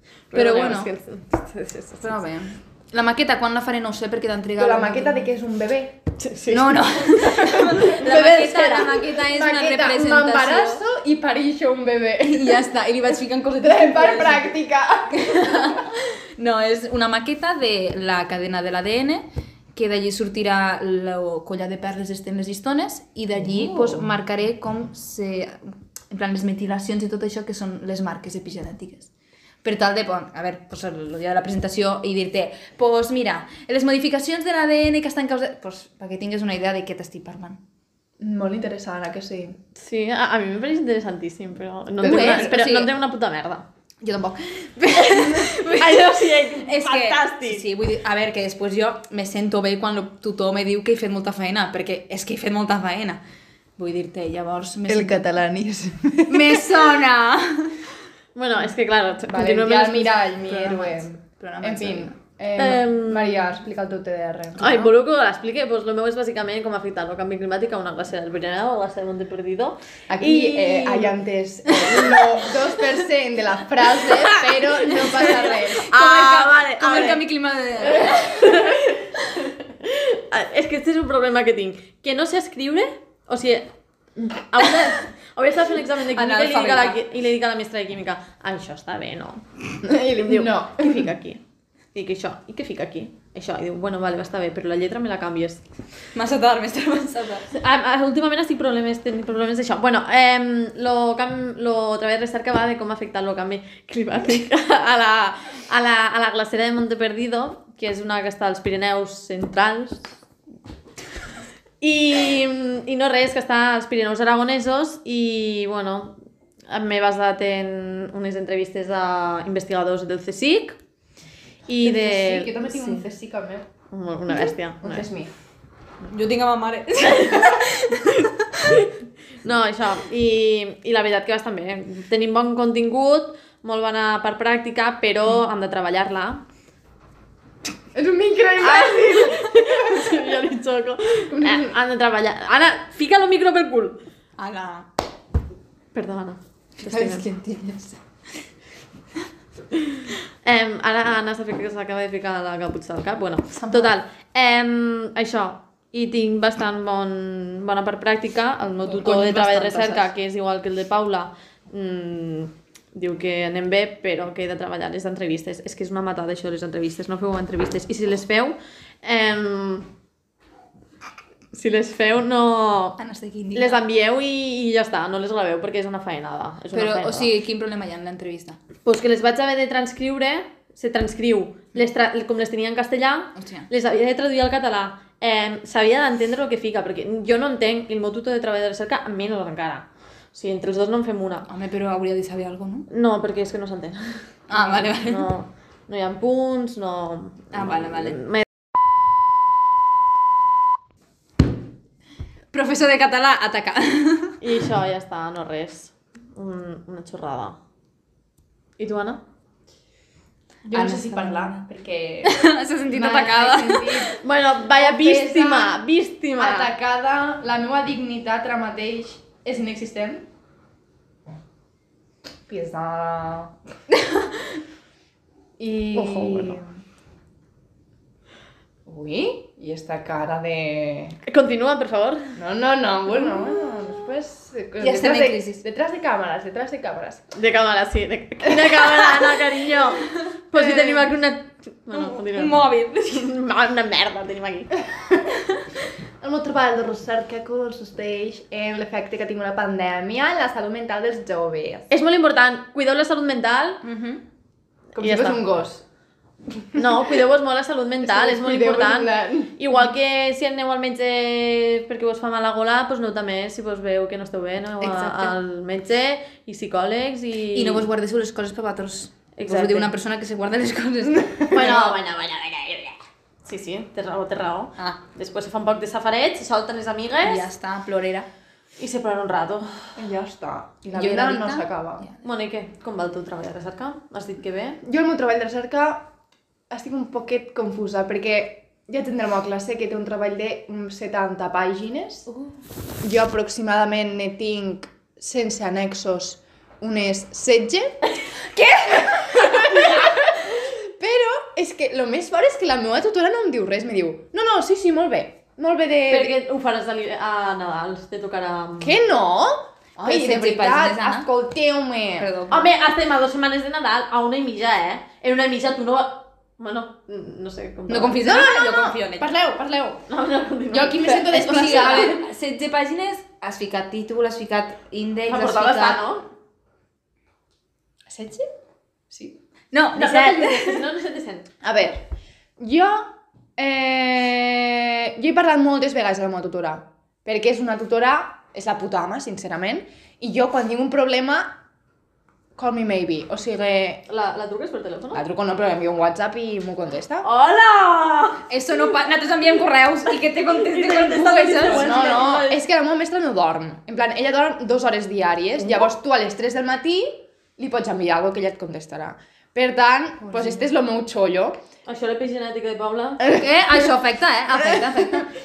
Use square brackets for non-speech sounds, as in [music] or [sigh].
Però bueno, però bé. La maqueta, quan la faré? No ho sé, perquè t'han trigat... Però la un- maqueta de que és un bebè. Sí. No, [laughs] no. la, maqueta, la maqueta és una representació. M'embarasso i pareixo un bebè. I [laughs] ja està, i li vaig ficant cosetes. Per sorpreses. pràctica. No, és una maqueta de la cadena de l'ADN, que d'allí sortirà la colla de perles, estemes i estones, i d'allí Oh. pues, marcaré com se... En plan, les metilacions i tot això que són les marques epigenètiques. Per tal de, bon, a veure, pues, el dia de la presentació i dir-te, pues mira, les modificacions de l'ADN que estan causant... Pues, perquè tingues una idea de què t'estic parlant. Molt interessant, a que sí? Sí, a, a mi me pareix interessantíssim, però no Però entenc una, és, o però sigui- no entenc una puta merda. Jo tampoc. [laughs] Allò sí, És és fantàstic. Que, sí, sí, vull dir, a veure, que després jo me sento bé quan el tutor me diu que he fet molta feina, perquè és que he fet molta feina. Vull dir-te, llavors... Me sento- catalanisme. [laughs] Me sona! Bueno, és que, claro, continuem València amb al les- mirall, mi Programa héroe. ets- programa En ets fin. héroe. Eh, Em, Maria, explica el teu TDR. Ai, voleu que l'expliqui? Doncs pues el meu és bàsicament com afectar el canvi climàtic a una classe del Pirineu, a la classe del Monte Perdido. Aquí eh, hay antes eh, no, 2% de la frase, pero no pasa res. Com el [laughs] Ah, ca- vale, Com el vale. canvi climàtic... Ah, És que este és un problema que tinc. Que no sé escriure, o sigui, hauria, hauria estat fent un examen de química i li, dic a la, qui- i li dic a la mestra de química això està bé, no? I li diu, No. què fica aquí? Dic això, i què fica aquí? Això, i diu, bueno, vale, va estar bé, però la lletra me la canvies. Massa tard, mestre, massa tard. A- a- Ah, Últimament estic problemes, tenint problemes d'això. Bueno, eh, lo, cam, lo treball de recerca va de com afectar el canvi climàtic [laughs] a la, a la, a la glacera de Monte Perdido, que és una que està als Pirineus centrals. I, i no res, que està als Pirineus aragonesos i, bueno, m'he basat en unes entrevistes a investigadors del CSIC i de... Sí, jo també tinc un CSIC al meu. Una bèstia. Un Una bèstia. CSMI. Jo tinc a ma [laughs] mare. No, això, i, i la veritat que bastant bé. Tenim bon contingut, molt bona part pràctica, però hem de treballar-la. És un micro imbècil. Sí, [laughs] jo li xoco. Eh, hem de treballar... Anna, fica el micro pel cul! Ala. Perdó, Anna. Sabes que entiendes. Eh, ara Anna s'ha fet que s'acaba de ficar la caputxa del cap. Bueno, Se'n total. Eh, això, i tinc bastant bon, bona part pràctica. El meu tutor Cony, de treball de bastant, recerca, passes. que és igual que el de Paula, mm, diu que anem bé, però que he de treballar les entrevistes. És que és una matada, això, les entrevistes. No feu entrevistes. I si les feu... Eh, si les feu, no... Anna, estic indignada. Les envieu i, i ja està, no les graveu perquè és una faenada. És una Però, faenada. o sigui, quin problema hi ha en l'entrevista? Pues que les vaig haver de transcriure, se transcriu, les tra com les tenia en castellà, Hòstia. les havia de traduir al català. Eh, S'havia d'entendre el que fica, perquè jo no entenc, i el meu tutor de treball de recerca menys encara. O sigui, entre els dos no en fem una. Home, però hauria de saber alguna cosa, No, perquè és que no [laughs] s'entén. no? Ah, vale, vale. No, no hi ha punts, no... Ah, vale, vale. Me- Professor de català, ataca. [laughs] I això ja està, no res. Un, una xorrada. I tu, Anna? Jo no Anna sé si està parlar, malament. perquè... S'ha sentit atacada. M'he sentit Bueno, vaya Confessa. vístima, vístima. atacada, la meva dignitat ara mateix és inexistent. Pesada. [laughs] I... Ojo, bueno. Ui, i esta cara de... Continua, per favor. No, no, no, bueno. Pues, eh, Ya estem detrás en de- crisis. Detrás de cámaras, detrás de cámaras. De cámara, sí. De... Quina cámara, Anna, carinyo? Pues si Eh, tenim aquí una... Bueno, Un, [laughs] un continuem. mòbil. Una merda tenim aquí. El meu treball de recerca consisteix en l'efecte que tinc una pandèmia en la salut mental dels joves. És molt important, cuideu la salut mental. Uh -huh. Com I si ja fos està. un gos. No, cuideu-vos molt la salut mental, Sí, és molt cuideu-vos important. la- Igual que si aneu al metge perquè vos fa mal la gola, doncs aneu també, si vos veu que no esteu bé, aneu a, Exacte. al metge i psicòlegs i... I no vos guardéssiu les coses per vosaltres. Vos ho Exacte. diu una persona que se guarda les coses. Bueno, bueno, bueno, bueno. Sí, sí, té raó, té raó. Ah. Després se fa un poc de safareig, se solten les amigues I ja està, plorera. i se ploren un rato. I ja està. I la Jo vida era no Rita. s'acaba. Ja. Bueno, i què? Com va el teu treball de recerca? Has dit que bé? Jo el meu treball de recerca estic un poquet confusa perquè ja tindrem a classe que té un treball de mm, 70 pàgines. Uh. Jo aproximadament ne tinc, sense annexos, unes 16. Què? Però és que el més fort és que la meva tutora no em diu res, me diu no, no, sí, sí, molt bé, molt bé de... Perquè ho faràs a, li- a Nadal, te tocarà... amb- Eh, Què no? Ai, Però de 16 veritat, pàgines, Anna. escolteu-me. Perdó. Home, estem a dues setmanes de Nadal, a una i mitja, eh? En una i mitja tu no... va- Bueno, no sé com... No confies en No, no, ella, no, jo no, confio en ella. parleu, parleu. No, no, continua. Jo aquí me sento O sigui, a desplaçada. veure, 16 pàgines, has ficat títol, has ficat índex, La has portada està, ficat... no? 16? Sí. No, No, disset. no, [laughs] no, no, no se te sent. A veure, jo... Eh, jo he parlat moltes vegades de la meva tutora, perquè és una tutora, és la puta ama, sincerament, i jo quan tinc un problema, call me maybe, o sigui, La, la truques per telèfon? la truco no, però envio un WhatsApp i m'ho contesta. Hola! Eso no pa... Nosaltres enviem correus i que te I conteste te quan contesta pugues, quan saps? pugues. No, no, Igual. és que la meva mestra no dorm. En plan, ella dorm dues hores diàries, llavors tu a les 3 del matí li pots enviar alguna cosa que ella et contestarà. Per tant, doncs pues este és el meu xollo. Això era epigenètica de Paula. Eh? Això afecta, eh? Afecta, afecta.